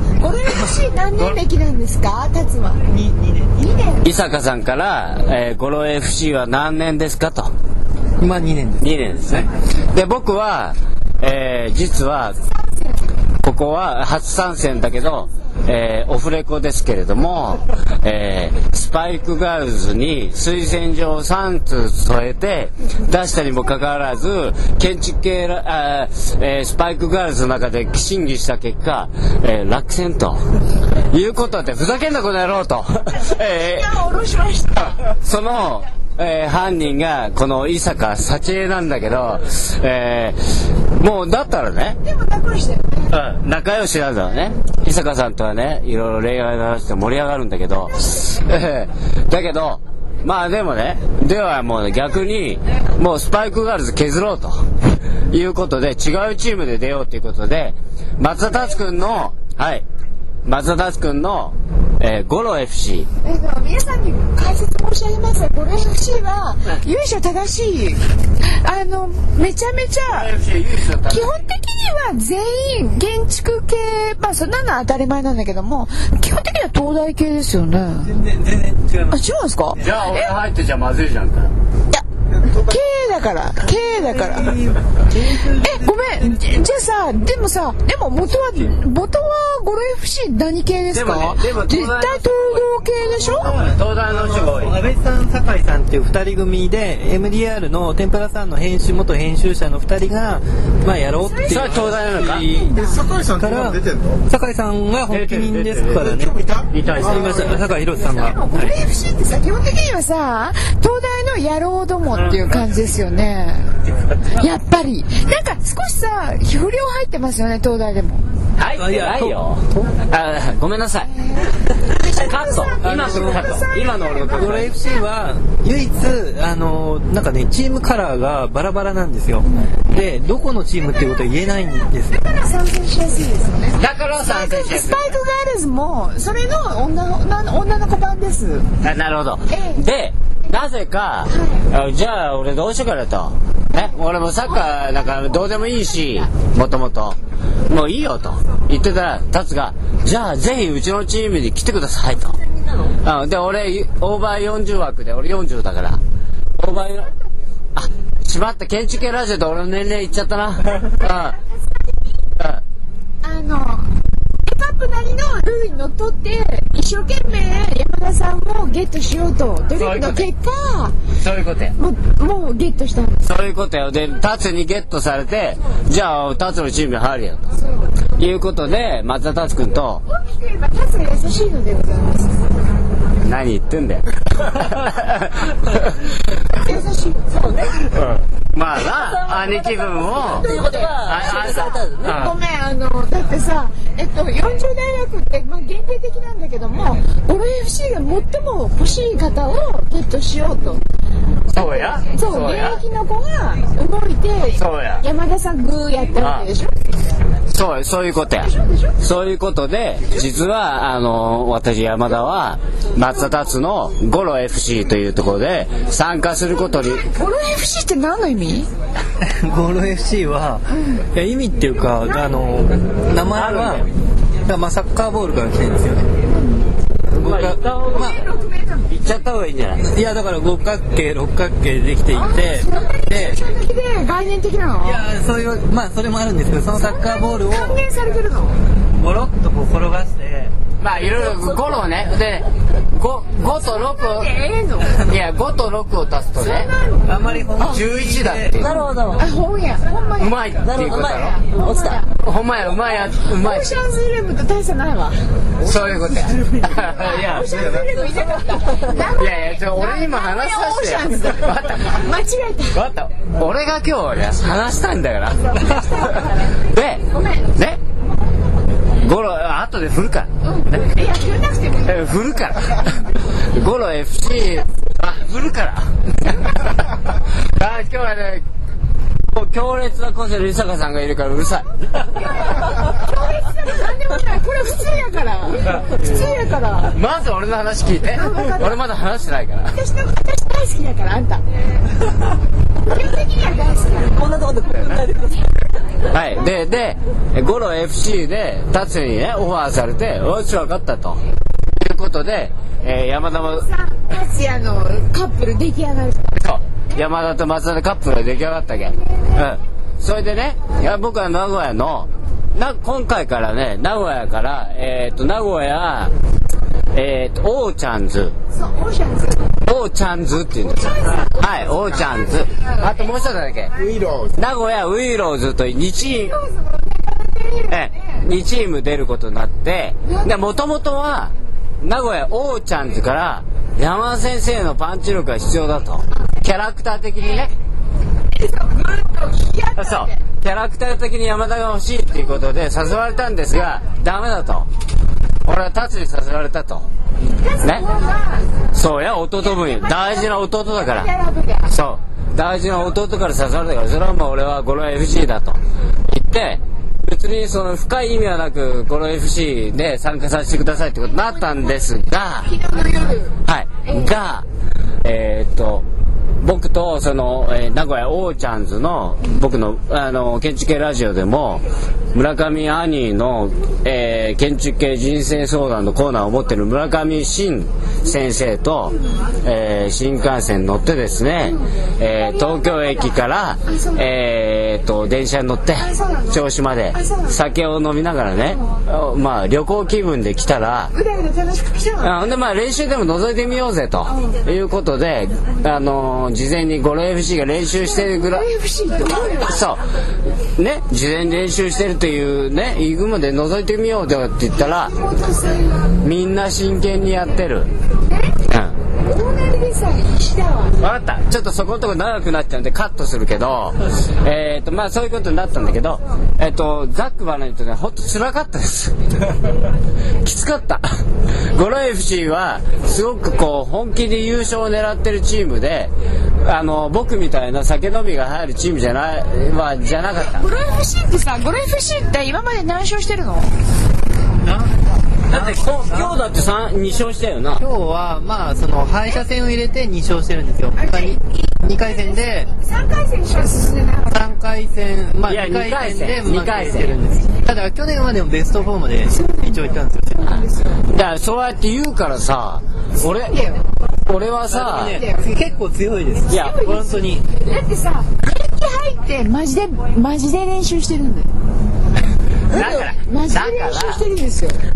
フFC 何年歴なんですか達は2年伊坂さんから、えー、ゴロ FC は何年ですかと。まあ2年です2年ですね。で、僕は、えー実は、ここは初参戦だけど、えーオフレコですけれども、えースパイクガールズに推薦状を3通添えて出したにもかかわらず建築系らあー、えースパイクガールズの中で審議した結果、えー落選ということでふざけんなこの野郎と、 えー下ろしましたその、えー犯人がこの伊坂幸恵なんだけど、えーもうだったらね、でも仲良しだよねうん仲良しなんだよね伊坂さんとはねいろいろ恋愛の話で盛り上がるんだけど、えーだけどまあでもねではもう逆にもうスパイクガールズ削ろうということで違うチームで出ようということで松田達君のはい松田達君の、えーゴロ FC えでも皆さんに解説申し上げますがゴルフ FC は由緒正しいあのめちゃめちゃ基本的には全員建築系まあそんなのは当たり前なんだけども基本的には東大系ですよね全然全然違いあます違うんですかじゃあ俺入ってちゃまずいじゃんか経営だから経営だからえごめんじじゃあさでもさでも元は元はゴル FC 何系ですかでもねでも絶対統合系でしょ東大の人が多い安倍さん酒井さんっていう2人組で MDR の天ぷらさんの編集元編集者の2人がまあやろうっていうそれは東大なのか酒話井さんって今出てんの酒井さんが本気人ですからね今日いたに対してありました酒井宏さんがゴル FC ってさ基本的にはさ東大の野郎どもっていう感じですよねやっぱりなんか少しさ不良入ってますよね東大でも入ってないよあごめんなさいカット今すぐカット今の俺のカッゴロ FC は唯一あのなんかねチームカラーがバラバラなんですよでどこのチームっていうことは言えないんです よ参戦しやすいですよねトだから参戦しやスすパイクガールズもそれの女の女の女の子版ですいあなるほどええでなぜかあじゃあ俺どうしようかなとね俺もサッカーなんかどうでもいいしもともともういいよと言ってたらタツがじゃあぜひうちのチームに来てくださいとあで俺オーバー40枠で俺40だからオーバーよあしまった建築系ラジオで俺の年齢いっちゃったな あああのエカップなりのルールにのっとって一生懸命山田さんをゲットしようと努力の結果そういうことやもうもうゲットしたんですそういうことよ。で、タツにゲットされて、じゃあ、タツのチームに入るよ。ということで、松田タツ君と、大きく言えばタツが優しいのでございます何言ってんだよ。 優しいそうねまあな、兄貴分を、ということあが示されたんですねごあめんあのだってさ、えっと、40大学って、まあ、限定的なんだけどもゴルフ FC が最も欲しい方をゲットしようとそうや。そうそうや現。役の子が動いてそうや山田さんグーやったわけでしょそう、そういうことや。でしょそういうことで、実は、あの、私、山田は、松田達のゴロ FC というところで、参加することに、ゴルフ FC って何の意味ゴロ FC は、いや意味っていうかあの名前はだからまあサッカーボールから来てるんですよねまあ言った方がまあ行っちゃった方がいいんじゃないいやだから五角形六角形でできていてで基本的で概念的なのいやそういうまあそれもあるんですけどそのサッカーボールを還元されてるのゴロッとこう転がしてまあ、いろいろ、ゴロをね、で、5、5と6を、ええのいや、5と6を足すとね、あんまり本気11だって。なるほどあ本やほんまやうまいっていうなるこほとどだまあ落ちたろ。ほんまや、うまいや、うまオいー。シャンズイレブンと大差ないわそういうことや。いやオー、シャンズイレブンいなかったいやいや、ちょ、俺今話させてよ。オーシャンズだわかった。間違えたわかった。俺が今日ね、話したいんだから。で、ね。ゴロ、あ後で振るから。いや言わなくてもいいえ振るから。ゴロ FC、あ、振るから。あ、今日はね、もう強烈な個性の伊坂さんがいるからうるさい。何でもないこれ普通やから普通やからまず俺の話聞いて。俺まだ話してないから。私の私大好きだからあんた基本的には大好きこんなとこで来ないでくださいははい、ででゴロ FC で達也にねオファーされてよし分かったということで、えー山田も達也のカップル出来上がるそう山田と松田のカップルが出来上がったけん、うん、それでねいや僕は名古屋のな今回からね名古屋から、えー、と名古屋えー、とオーチャンズそうオーシャンズオーチャンズっていうんですよはいオーチャンズあともう一つだっけウイローズ名古屋ウイローズと2チームええ2チーム出ることになってもともとは名古屋オーちゃんズから山田先生のパンチ力が必要だとキャラクター的にねそうキャラクター的に山田が欲しいっていうことで誘われたんですがダメだと俺は達に誘われたとねそうや弟分よ大事な弟だからそう大事な弟から刺されたからそれはもう俺はゴロ FC だと言って別にその深い意味はなくゴロ FC で参加させてくださいってことになったんですがはいがえーっと僕とその、えー名古屋オーチャンズの僕のあの建築系ラジオでも村上アニーの、えー建築系人生相談のコーナーを持ってる村上真先生と、えー新幹線に乗ってですね、えー東京駅から、えーと電車に乗って銚子まで酒を飲みながらね、まあ、旅行気分で来たら。ぐだぐだ楽しく来ちゃう あほんでまあ練習でも覗いてみようぜということで、あのー事前にゴロ FC が練習してるぐらい FC どういうそうね事前に練習してるというねイグモで覗いてみようぜって言ったらみんな真剣にやってるうん隣でさ石だわ分かったちょっとそこのとこ長くなっちゃうんでカットするけどえっとまあそういうことになったんだけどえっ、とザックバラにとねほんとつらかったです きつかったゴロ FC はすごくこう本気で優勝を狙ってるチームであの僕みたいな酒飲みが入るチームじゃない、まあ、じゃなかったゴロ FC ってさゴロ FC って今まで何勝してるのだってこ今日だって2勝したよな今日はまあその敗者戦を入れて2勝してるんですよ2回戦で3回戦しか進んでない3回戦まあいや2回戦で二負回け戦てるんですただ去年はでもベスト4まで一応行ったんですよだからそうやって言うからさ俺俺はさね結構強いですいや本当にだってさ元気入ってマジでマジで練習してるんだよだからマジで練習してるんですよ